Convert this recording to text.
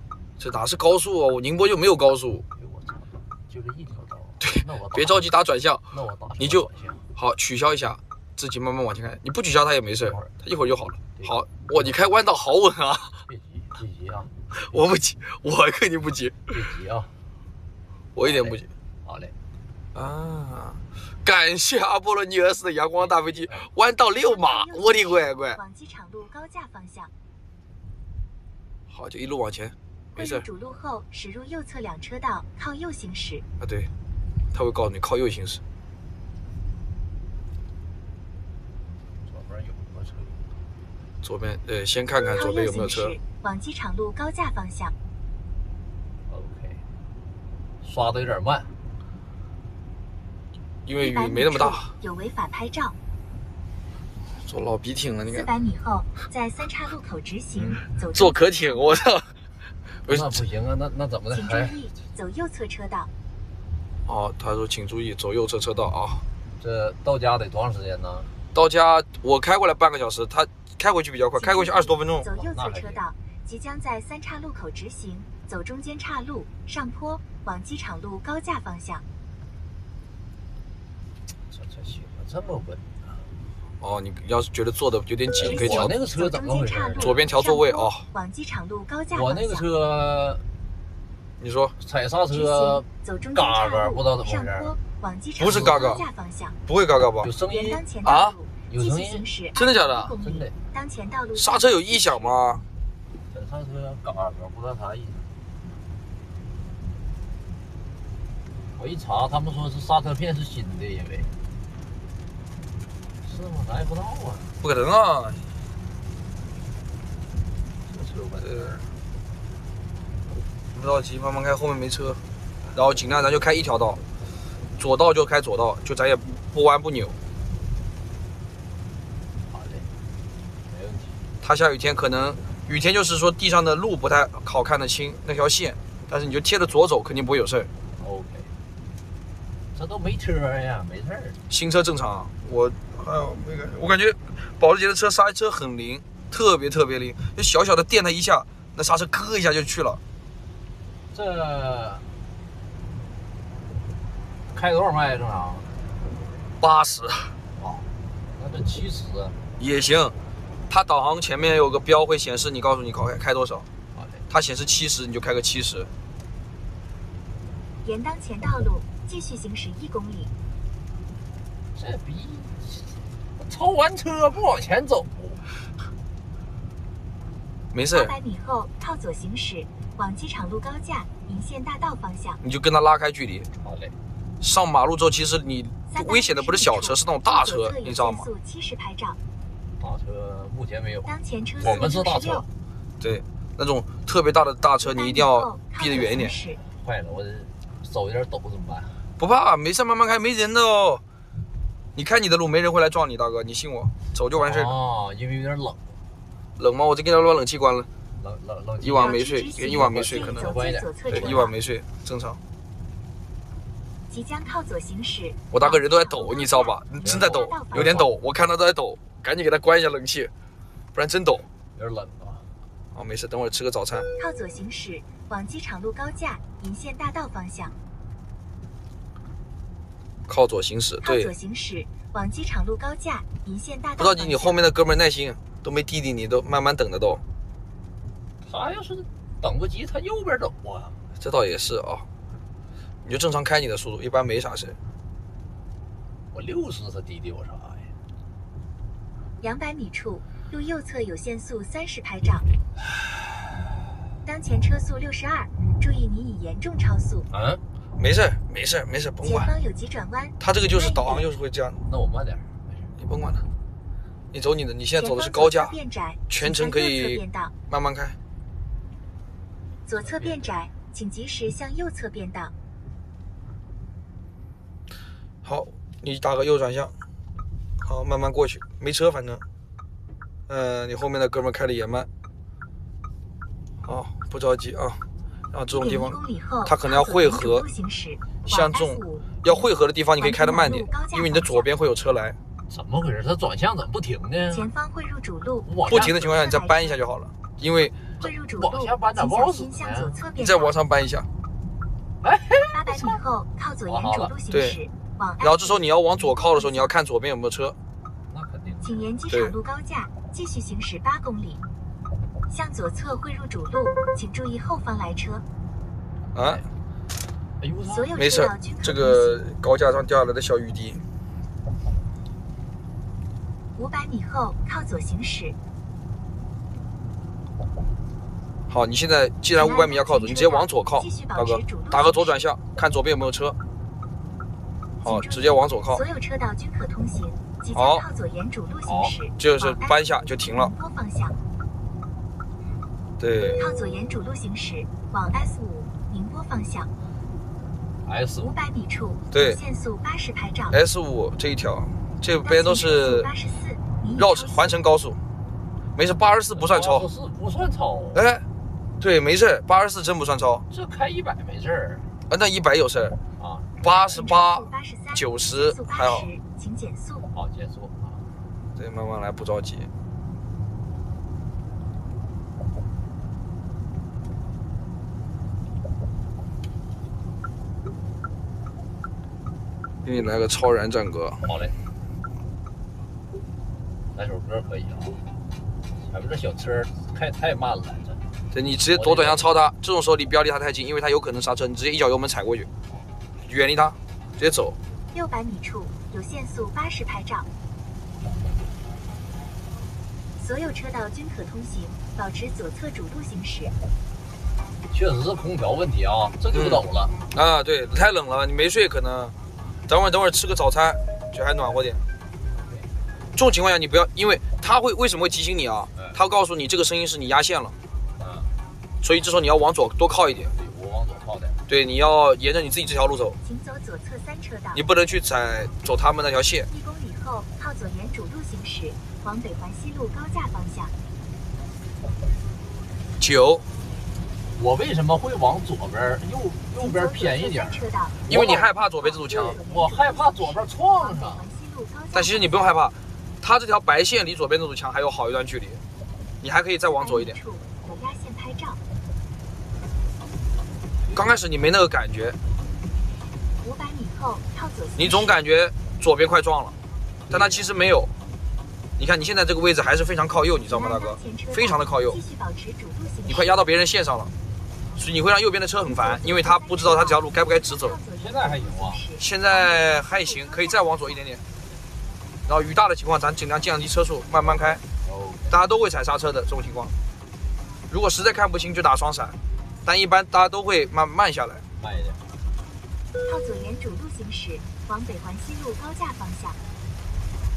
这哪是高速啊？我宁波就没有高速。就这一条道。对那我别着急打转向，那我打你就好取消一下，自己慢慢往前开。你不取消它也没事一会儿，它一会儿就好了。好，哇，你开弯道好稳啊！别急，别急啊，我不急，我肯定不急，别急啊。我一点不急好嘞，啊！感谢阿波罗尼尔斯的阳光大飞机，弯道六码，我的乖乖！往机场路高架方向。好，就一路往前，没事主路后驶入右侧两车道，靠右行驶。啊。对，他会告诉你靠右行驶。左边有个车。左边，呃，先看看左边有没有车。行驶，往机场路高架方向。OK，刷的有点慢。因为雨没那么大有违法拍照。坐老笔挺了，你四看，百米后，在三岔路口直行，走 坐中可挺，我操！不是那不行啊，那那怎么的？请注意走右侧车道。哦，他说请注意走右侧车道啊。这到家得多长时间呢？到家我开过来半个小时，他开回去比较快，开回去二十多分钟。走右侧车道，即将在三岔路口直行，走中间岔路上坡，往机场路高架方向。这这行啊，这么稳啊！哦，你要是觉得坐的有点紧，可以调我那个车怎么回事左边调座位上坡哦往机场路高架我那个。车你说踩刹车嘎嘎不知道怎么回事，往机场不是嘎嘎。不会嘎嘎吧有？声音，啊有声音真的假的21公里真的。当前道路刹车有异响吗？踩刹车嘎嘎不知道啥意思。我一查，他们说是刹车片是新的，因为咱也不知道啊。不可能啊！这车稳。呃，不着急，慢慢开，后面没车，然后尽量咱就开一条道，左道就开左道，就咱也不弯不扭。好嘞，没问题。它下雨天可能雨天就是说地上的路不太好看得清那条线，但是你就贴着左走，肯定不会有事儿。OK，这都没车呀，没事儿。新车正常啊，我哎呦没感觉，我感觉保时捷的车刹车很灵，特别特别灵，就小小的电它一下，那刹车咯一下就去了。这开多少迈正常？八十啊，那这七十啊。也行，它导航前面有个标会显示你，告诉你开开多少，它显示七十你就开个七十。沿当前道路继续行驶一公里。这逼超完车不往前走，没事八，百米后靠左行驶，往机场路高架银线大道方向。你就跟他拉开距离。好嘞，上马路之后，其实你危险的不是小车，是那种大车，你知道吗？速七十拍照。大车目前没有。当前车我们是大车对，那种特别大的大车，你一定要避得远一点。点。坏了，我这手有点抖，怎么办？不怕，没事，慢慢开，没人的哦。你开你的路，没人会来撞你，大哥，你信我，走就完事儿。哦，因为有点冷，冷吗？我这给他把冷气关了，冷冷冷。一晚没睡一晚没睡可能对，一晚没睡，正常。即将靠左行驶。我大哥人都在抖，你知道吧？真在抖，有点抖，我看他都在抖，赶紧给他关一下冷气，不然真抖。有点冷啊。啊，没事，等会儿吃个早餐。靠左行驶，往机场路高架银线大道方向。靠左行驶，对靠左，行驶，往机场路高架银线大道不着急，你后面的哥们耐心，都没弟弟你，都慢慢等着都。他要是等不及，他右边走啊。这倒也是啊，你就正常开你的速度，一般没啥事。我六十，他滴滴我啥呀？两百米处，路右侧有限速三十拍照。当前车速六十二，注意你已严重超速，嗯，没事儿，没事儿，没事儿，甭管。前方有急转弯。他这个就是导航就是会这样，那我慢点，没事。你甭管他，你走你的，你现在走的是高架全程可以变道。慢慢开。左侧变窄，请及时向右侧变道。好，你打个右转向，好，慢慢过去，没车反正。嗯、你后面的哥们儿开的也慢，好，不着急啊。然后这种地方1.1公里后它可能要汇合像这种要汇合的地方，你可以开的慢点因为你的左边会有车来。怎么回事？它转向怎么不停呢？前方汇入主路，不停的情况下，你再搬一下就好了，因为汇入主路，往下搬咋向呢左侧变你再往。上搬一下，八百米后靠左沿主路行驶往 S5。然后这时候你要往左靠的时候，你要看左边有没有车。那肯定。请沿机对场路高架继续行驶八公里，向左侧汇入主路，请注意后方来车。啊，没事这个。高架上掉下来的小雨滴，五百米后靠左行驶，好，你现在既然五百米要靠左，你直接往左靠大哥打个左转向，看左边有没有车。好，直接往左靠所。有车道均可通行。即好将靠左沿主路行驶，就是往搬下就停了方向，对，靠左沿主路行驶，往 S 五宁波方向，S 五百米处对限速八十拍照。S 五这一条，这边都是八十四，绕环城高速，没事，八十四不算超。是不算超，哎，对，没事，八十四真不算超。这开一百没事儿啊，那一百有事儿，啊。八十八限速83九十还好。请减速。好，减速啊。对，慢慢来，不着急。给你来个超燃战歌，好嘞，来首歌可以啊。前面这小车开太慢了，这对你直接左转向超它，这种时候你不要离它太近，因为它有可能刹车，你直接一脚油门踩过去，远离它，直接走。六百米处有限速八十拍照。所有车道均可通行，保持左侧主路行驶。确实是空调问题啊，这就抖了。啊，对，太冷了，你没睡可能，等会儿等会儿吃个早餐就还暖和点。这种情况下你不要，因为他会为什么会提醒你啊嗯？他会告诉你这个声音是你压线了，嗯，所以这时候你要往左多靠一点。对，我往左靠点。对，你要沿着你自己这条路走，请走左侧三车道。你不能去踩走他们那条线。一公里后靠左沿主路行驶，往北环西路高架方向。九，我为什么会往左边右右边偏一点。因为你害怕左边这堵墙，我害怕左边撞上但其实你不用害怕，它这条白线离左边这堵墙还有好一段距离，你还可以再往左一点。刚开始你没那个感觉，五百米后靠左。你总感觉左边快撞了，但它其实没有。你看你现在这个位置还是非常靠右，你知道吗，大哥？非常的靠右。你快压到别人线上了，所以你会让右边的车很烦，因为他不知道他这条路该不该直走。现在还行啊现在还行，可以再往左一点点。然后雨大的情况，咱尽量降低车速，慢慢开。哦，大家都会踩刹车的这种情况，如果实在看不清就打双闪，但一般大家都会慢慢下来。慢一点。靠左沿主路行驶，往北环西路高架方向。